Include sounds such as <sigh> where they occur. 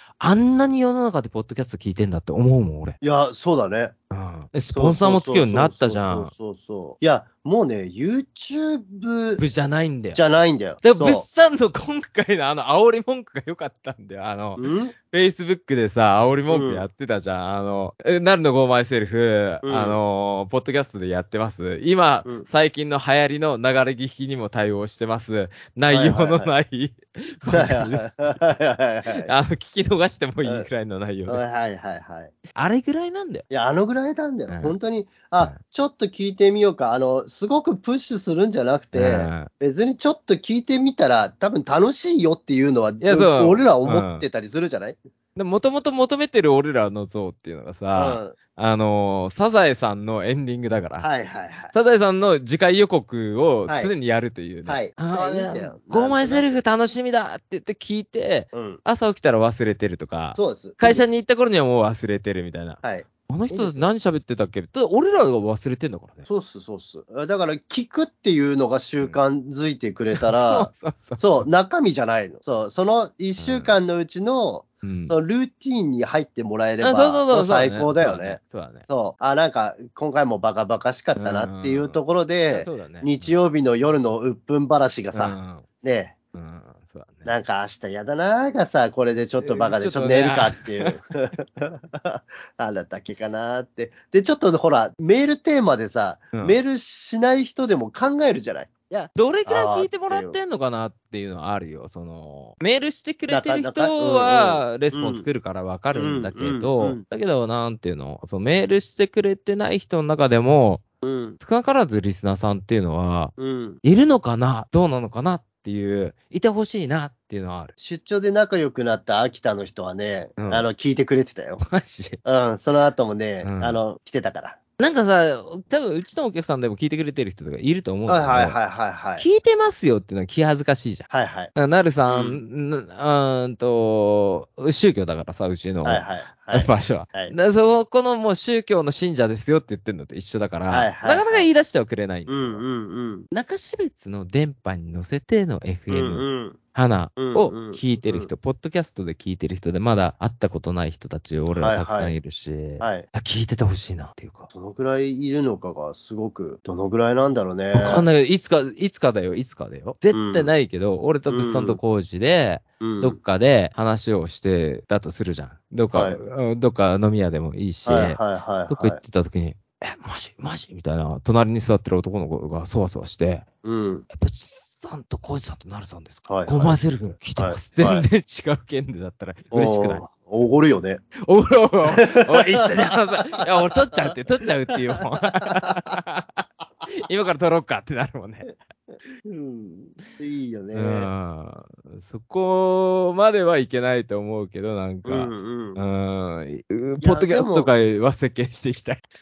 あんなに世の中でポッドキャスト聞いてんだって思うもん、俺。いや、そうだね。うんでスポンサーもつくようになったじゃん。そうそうそうそうそう。いや、もうね、YouTube ぶじゃないんだよ。じゃないんだよ。で、そ物産の今回のあの、煽り文句が良かったんだよ。あのう。、 <laughs> うん Facebook でさ、煽り文句やってたじゃん。あの、えなるのゴーマイセルフ、うんあの、ポッドキャストでやってます。今、うん最近の流行りの流れ聞きにも対応してます。内容のなはい、いは番い組ですはいは <laughs> あの、聞き逃してもいいくらいの内い。容で。はいはいはい。あれぐらいなんだよ。いや、あのぐらいなんだよ。うん本当に、うあん、ちょっと聞いてみようか。あの、すごくプッシュするんじゃなくて、うん別にちょっと聞いてみたら、多分楽しいよっていうのは、やそう俺ら思ってたりするじゃないでもともと求めてる俺らの像っていうのがさ、あのーサザエさんのエンディングだから、うんはいはいはい。サザエさんの次回予告を常にやるというね。はい。あーいや見てよゴーマイセルフ楽しみだって言って聞いて、うん。朝起きたら忘れてるとか、そうです。会社に行った頃にはもう忘れてるみたいな。はい。あの人たち何喋ってたっけただ俺らが忘れてんだからね。そうっす、そうっす。だから、聞くっていうのが習慣づいてくれたら、 <laughs> そうそうそそう、中身じゃないの。そう、その1週間のうちの、う。うんそのルーティーンに入ってもらえれば、あそうそうそうもう最高だよね。。そうだね。そう、あ、なんか、今回もバカバカしかったなっていうところで、そうだね。日曜曜日の夜の鬱憤話がさ、、ねうんうん、そうだね。なんか明日やだなーがさ、これでちょっとバカで、えーちちょょっとっと寝ねるかって <laughs> いう。あれだけかなーって。で、ちょっとほら、メールテーマでさ、うんメールしない人でも考えるじゃない。いや、どれくらい聞いてもらってんのかなっていうのはあるよ。その、メールしてくれてるな人かなかは、レスポンス来るからわかるんだけうんうんうどん、だけど、なんていうの、そのメールしてくれてない人の中でも、うん。少なからずリスナーさんっていうのは、うん。いるのかなどうなのかなっていう、いてほしいなっていうのはある。 <laughs> 出張で仲良くなった秋田の人はね、うんあの、聞いてくれてたよ。マジで。うん、その後もね、うんあの、来てたから。なんかさ、多分うちのお客さんでも聞いてくれてる人とかいると思うんだはいけど、はいはいはいはい。聞いてますよっていうのは気恥ずかしいじゃん。はいはい。だからなるさ、うんなうーんと、宗教だからさ、うちのはいはいはい。場所は。はいだからそこのもう宗教の信者ですよって言ってるのと一緒だから、はいはいはいなかなか言い出してはくれないんだうけど。んうんうん。中標津の電波に乗せてのうん FM、うん。花うんをうん聞いてる人、ポッドキャストで聞いてる人で、まだ会ったことない人たち、俺らたくさんいるし、はい。あ聞いててほしいなっていうか。どのくらいいるのかがすごく、どのくらいなんだろうね。わかんないけど、いつか、いつかだよ、いつかだよ。絶対ないけど、俺と物産と工事で、うんどっかで話をしてだとするじゃん。どっか、はいうんどっか飲み屋でもいいし、はいはいはい、どっか行はっい。てた時に、え、マジマジみたいな、隣に座ってる男の子がそわそわして、やうん。っぱ、さんと浩二さんとなるさんですか、はいはいごまセルフ聞いてます。はい全然違う県でだったら嬉しくない。おごるよね。おおおおい、一緒に話そう。いや、俺取っちゃうって、取っちゃうっていうもん。 <laughs> 今から取ろうかってなるもんね。うん。いいよね。うんそこまではいけないと思うけど、なんうか、うんんうん。うんいやポッドキャスト界は席巻していきたい。